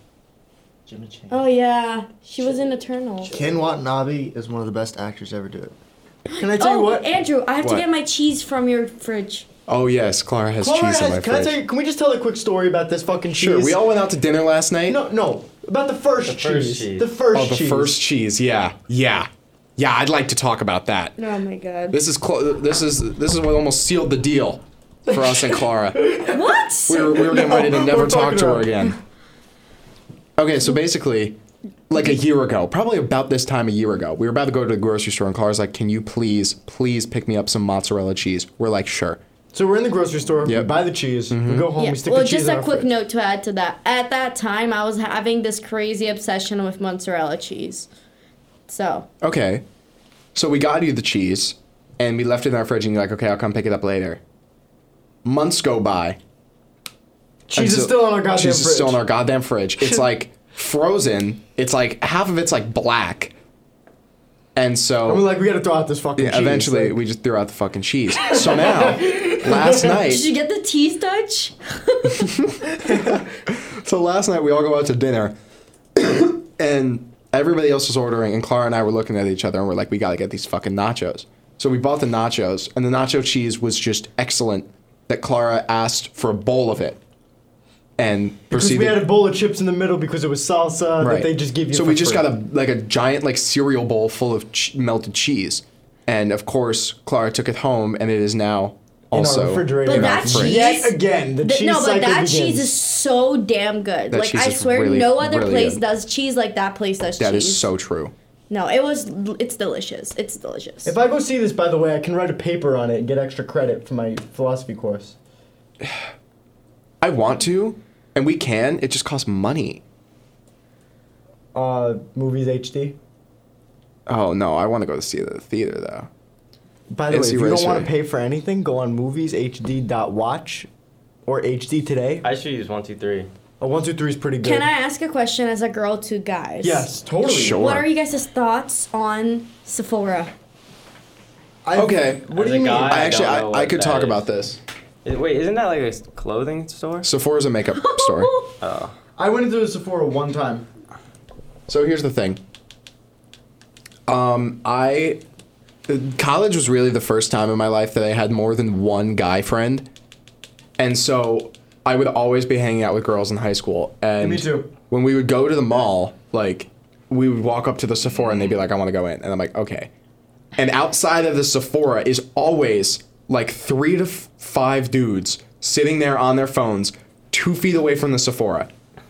Gemma Chan. oh yeah, she was in Eternals. Ken Watanabe is one of the best actors to ever do it. Can I tell Oh, you what? Andrew, I have What? to get my cheese from your fridge. Oh yes, Clara has Clara cheese in has- my can, I tell fridge. you, can we just tell a quick story about this fucking cheese? Sure, we all went out to dinner last night. No, no. About the first first, cheese. cheese. The first oh, the cheese. first cheese. Yeah, yeah, yeah. I'd like to talk about that. Oh my god. This is clo- this is this is what almost sealed the deal for us and Clara. What? We were, we were getting ready to never we're talk talking to her about- again. Okay, so basically, like a year ago, probably about this time a year ago, we were about to go to the grocery store, and Clara's like, "Can you please, please pick me up some mozzarella cheese?" We're like, "Sure." So we're in the grocery store. Yep. Mm-hmm. We buy the cheese. We go home. Yeah. We stick Well, the just cheese in a our quick fridge. note to add to that. At that time, I was having this crazy obsession with mozzarella cheese. So Okay. So we got you the cheese, and we left it in our fridge, and you're like, "Okay, I'll come pick it up later." Months go by. Cheese until- is still on our goddamn cheese fridge. is still in our goddamn fridge. It's like frozen. It's like half of it's like black. And so And we're like, we gotta throw out this fucking Yeah, cheese. eventually Like, we just threw out the fucking cheese. So now, last did you night, get the cheese touch? so last night we all go out to dinner, and everybody else was ordering, and Clara and I were looking at each other, and we're like, we gotta get these fucking nachos. So we bought the nachos, and the nacho cheese was just excellent. That Clara asked for a bowl of it, and Because proceeded. we had a bowl of chips in the middle because it was salsa that they just give you. So for we just free. got a like a giant like cereal bowl full of ch- melted cheese, and of course Clara took it home, and it is now in also our refrigerator. But in our that fridge. cheese- yet again, the Th- cheese no, but cycle that begins. cheese is so damn good. That like cheese I is swear, really, no other really place good. does cheese like that place does That cheese. is so true. No, it was. It's delicious. It's delicious. If I go see this, by the way, I can write a paper on it and get extra credit for my philosophy course. I want to, and we can. It just costs money. Uh, movies HD. Oh no, I want to go to see it at the theater though. By the way, It's if you don't eraser. want to pay for anything, go on movieshd.watch or HD today. I should use one, two, three. A one two three is pretty good. Can I ask a question as a girl to guys? Yes, totally. Sure. What are you guys' thoughts on Sephora? I- Okay. As What do a you mean? guy- I, I actually, don't I, know I what could that talk is. about this. Is- Wait, isn't that like a s- clothing store? Sephora's a makeup store. Oh. I went into a Sephora one time. So here's the thing. Um, I uh, college was really the first time in my life that I had more than one guy friend, and so I would always be hanging out with girls in high school. And Me too. When we would go to the mall, like we would walk up to the Sephora and they'd be like, "I want to go in," and I'm like, "Okay." And outside of the Sephora is always like three to f- five dudes sitting there on their phones, two feet away from the Sephora